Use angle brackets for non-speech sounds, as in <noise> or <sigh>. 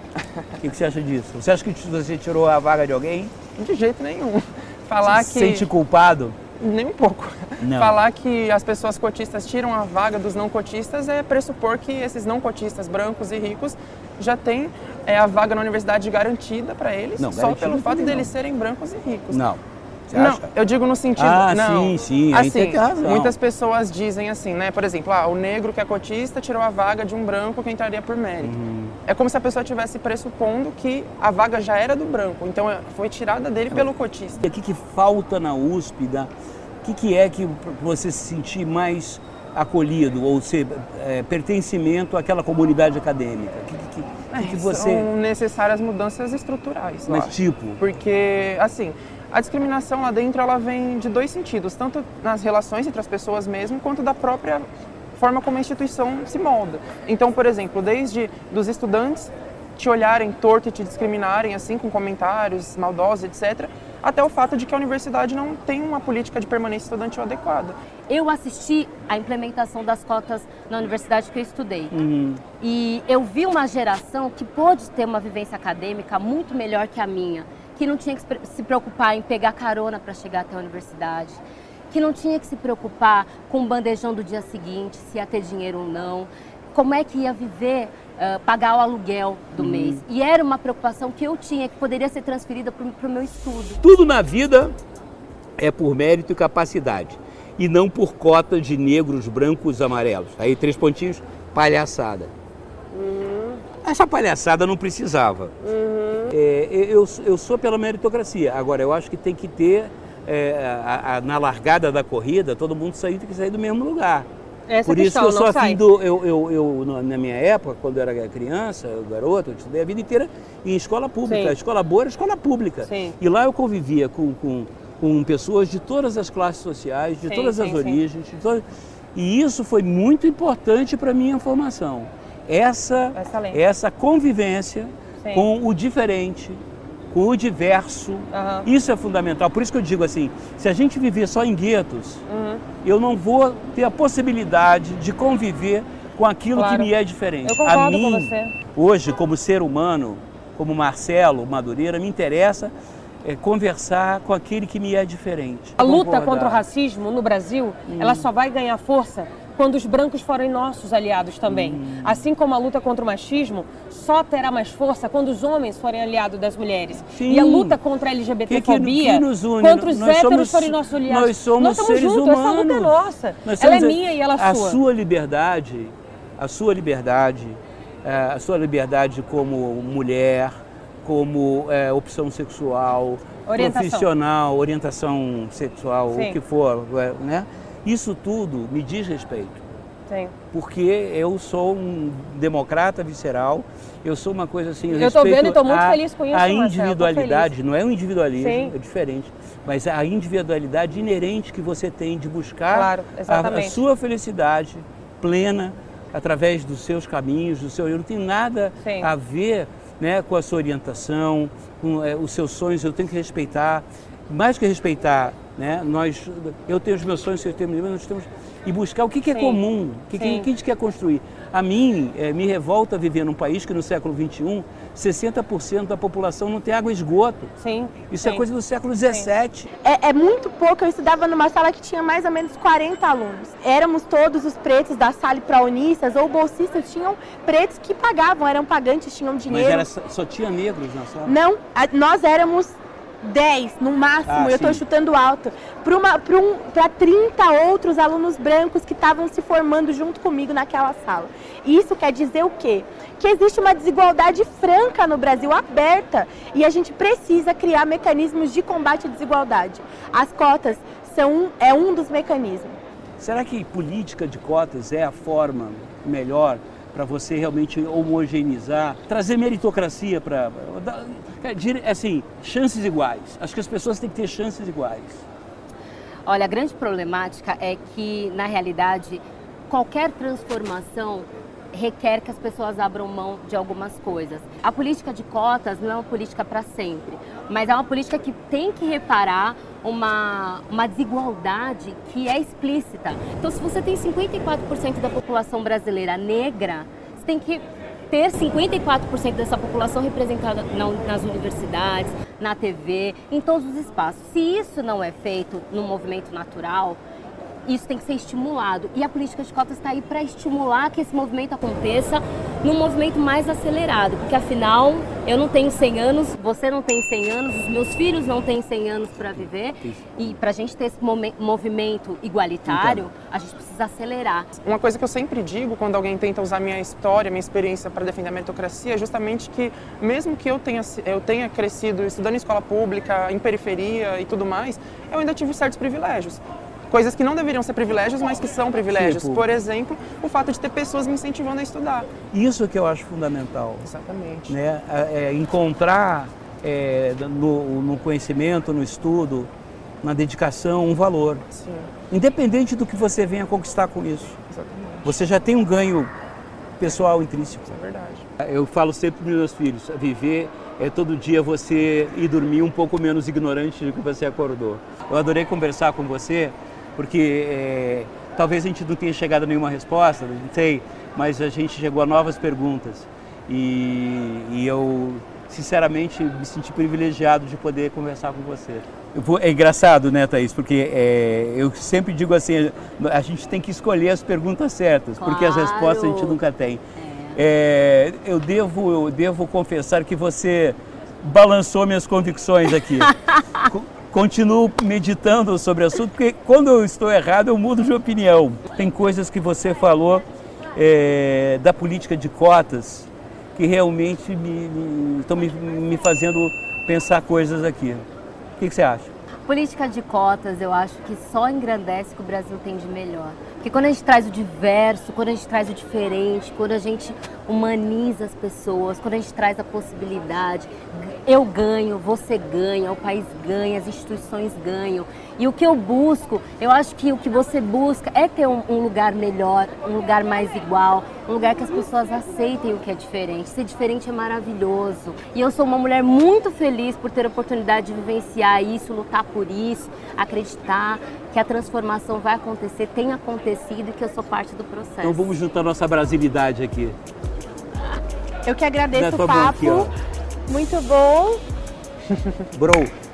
O que, que você acha disso? Você acha que você tirou a vaga de alguém? De jeito nenhum. Falar Se que. sente culpado? Nem um pouco. Não. Falar que as pessoas cotistas tiram a vaga dos não cotistas é pressupor que esses não cotistas brancos e ricos já têm é, a vaga na universidade garantida para eles, Não, só pelo fato também deles não. serem brancos e ricos. Não. Você não, acha? eu digo no sentido. Ah, não. sim, sim, Assim, muitas pessoas dizem assim, né? Por exemplo, ah, o negro que é cotista tirou a vaga de um branco que entraria por mérito. Uhum. É como se a pessoa estivesse pressupondo que a vaga já era do branco, então é, foi tirada dele pelo cotista. O que, que falta na USP? Da... O que, que é que você se sentir mais acolhido ou ser é, pertencimento àquela comunidade acadêmica? Que, que, que- que, que você. São necessárias mudanças estruturais. Mas acho. tipo. Porque, assim, a discriminação lá dentro ela vem de dois sentidos, tanto nas relações entre as pessoas mesmo, quanto da própria forma como a instituição se molda. Então, por exemplo, desde dos estudantes te olharem torto e te discriminarem assim com comentários maldosos, etc., até o fato de que a universidade não tem uma política de permanência estudantil adequada. Eu assisti à implementação das cotas na universidade que eu estudei. E eu vi uma geração que pôde ter uma vivência acadêmica muito melhor que a minha, que não tinha que se preocupar em pegar carona para chegar até a universidade, que não tinha que se preocupar com o bandejão do dia seguinte, se ia ter dinheiro ou não, como é que ia viver, ah, pagar o aluguel do mês. E era uma preocupação que eu tinha, que poderia ser transferida para o meu estudo. Tudo na vida é por mérito e capacidade. E não por cota de negros, brancos, amarelos. Aí, três pontinhos, palhaçada. Essa palhaçada não precisava. É, eu, eu sou pela meritocracia. Agora, eu acho que tem que ter, é, a- a- na largada da corrida, todo mundo sair, tem que sair do mesmo lugar. Essa Por é a isso que questão, eu sai. afim do. Eu, eu, eu, na minha época, quando eu era criança, eu garoto, eu estudei a vida inteira em escola pública. Sim. A escola boa era escola pública. Sim. E lá eu convivia com, com, com pessoas de todas as classes sociais, de Sim, todas as origens. todas- E isso foi muito importante para a minha formação. Essa, Excelente. essa convivência com o diferente, com o diverso. Aham. Isso é fundamental. Por isso que eu digo assim, se a gente viver só em guetos, Uhum. eu não vou ter a possibilidade de conviver com aquilo Claro. que me é diferente. A com mim, você. hoje, como ser humano, como Marcelo Madureira, me interessa é, conversar com aquele que me é diferente. A luta Concordar. contra o racismo no Brasil, ela só vai ganhar força quando os brancos forem nossos aliados também. Hum. Assim como a luta contra o machismo só terá mais força quando os homens forem aliados das mulheres. Sim. E a luta contra a Que- que- LGBTfobia, que nos une? contra os Nós héteros somos- forem nossos aliados. nós somos nós estamos seres juntos, essa luta é humanos. nossa. Ela é minha e ela é a sua. sua liberdade, a sua liberdade, eh, a sua liberdade como mulher, como eh, opção sexual, Orientação. profissional, orientação sexual, Sim. o que for, eh, né? Isso tudo me diz respeito. Sim. Porque eu sou um democrata visceral, eu sou uma coisa assim. Eu respeito vendo e tô muito a- feliz com isso, A Marcelo, individualidade, não é um individualismo, Sim. é diferente, mas a individualidade inerente que você tem de buscar Claro, a, a sua felicidade plena através dos seus caminhos, do seu. Eu não tem nada Sim. a ver né, com a sua orientação, com eh, os seus sonhos, eu tenho que respeitar. Mais que respeitar, né, nós, eu tenho os meus sonhos, você tem os meus, nós temos. E buscar o que, que é Sim. comum, o que, que, que a gente quer construir. A mim, eh, me revolta viver num país que no século XXI, 60% da população não tem água e esgoto. Sim. Isso é sim. coisa do século XVII. É, é muito pouco. Eu estudava numa sala que tinha mais ou menos 40 alunos. Éramos todos os pretos da sala e praunistas ou bolsistas. Tinham pretos que pagavam, eram pagantes, tinham Mas dinheiro. era, só só tinha negros na sala. Não, a- nós éramos 10 no máximo, Ah, eu estou chutando alto. Para um, pra 30 outros alunos brancos que estavam se formando junto comigo naquela sala. Isso quer dizer o quê? Que existe uma desigualdade franca no Brasil, aberta, e a gente precisa criar mecanismos de combate à desigualdade. As cotas são um, é um dos mecanismos. Será que política de cotas é a forma melhor para você realmente homogeneizar, trazer meritocracia para. Assim, chances iguais. Acho que as pessoas têm que ter chances iguais. Olha, a grande problemática é que, na realidade, qualquer transformação requer que as pessoas abram mão de algumas coisas. A política de cotas não é uma política para sempre, mas é uma política que tem que reparar uma, uma desigualdade que é explícita. Então, se você tem 54% da população brasileira negra, você tem que ter 54% dessa população representada na- nas universidades, na TV, em todos os espaços. Se isso não é feito num movimento natural, isso tem que ser estimulado. E a política de cotas está aí para estimular que esse movimento aconteça num movimento mais acelerado. Porque afinal, eu não tenho 100 anos, você não tem 100 anos, os meus filhos não têm 100 anos para viver. E para a gente ter esse movimento igualitário, a gente precisa acelerar. Uma coisa que eu sempre digo quando alguém tenta usar minha história, minha experiência para defender a meritocracia é justamente que, mesmo que eu tenha, eu tenha crescido estudando em escola pública, em periferia e tudo mais, eu ainda tive certos privilégios. Coisas que não deveriam ser privilégios, mas que são privilégios. Tipo? Por exemplo, o fato de ter pessoas me incentivando a estudar. Isso que eu acho fundamental. Exatamente. Né? É, é encontrar é, no, no conhecimento, no estudo, na dedicação, um valor. Sim, Independente do que você venha conquistar com isso. exatamente. Você já tem um ganho pessoal intrínseco. Isso é verdade. Eu falo sempre para os meus filhos, viver é todo dia você ir dormir um pouco menos ignorante do que você acordou. Eu adorei conversar com você, porque é, talvez a gente não tenha chegado a nenhuma resposta, não sei, mas a gente chegou a novas perguntas. E, e eu, sinceramente, me senti privilegiado de poder conversar com você. Vou- é engraçado, né, Thaís? Porque é, eu sempre digo assim, a gente tem que escolher as perguntas certas, porque as Claro. respostas a gente nunca tem. É, eu, devo, eu devo confessar que você balançou minhas convicções aqui. <laughs> Co- Continuo meditando sobre o assunto, porque quando eu estou errado, eu mudo de opinião. Tem coisas que você falou é, da política de cotas que realmente me- me- estão me, me fazendo pensar coisas aqui. O que, que você acha? Política de cotas, eu acho que só engrandece o que o Brasil tem de melhor. Porque quando a gente traz o diverso, quando a gente traz o diferente, quando a gente humaniza as pessoas, quando a gente traz a possibilidade, eu ganho, você ganha, o país ganha, as instituições ganham. E o que eu busco, eu acho que o que você busca é ter um, um lugar melhor, um lugar mais igual, um lugar que as pessoas aceitem o que é diferente. Ser diferente é maravilhoso. E eu sou uma mulher muito feliz por ter a oportunidade de vivenciar isso, lutar por isso, acreditar que a transformação vai acontecer, tem acontecido e que eu sou parte do processo. Então vamos juntar nossa brasilidade aqui. Eu que agradeço o papo. aqui, muito bom. Bro,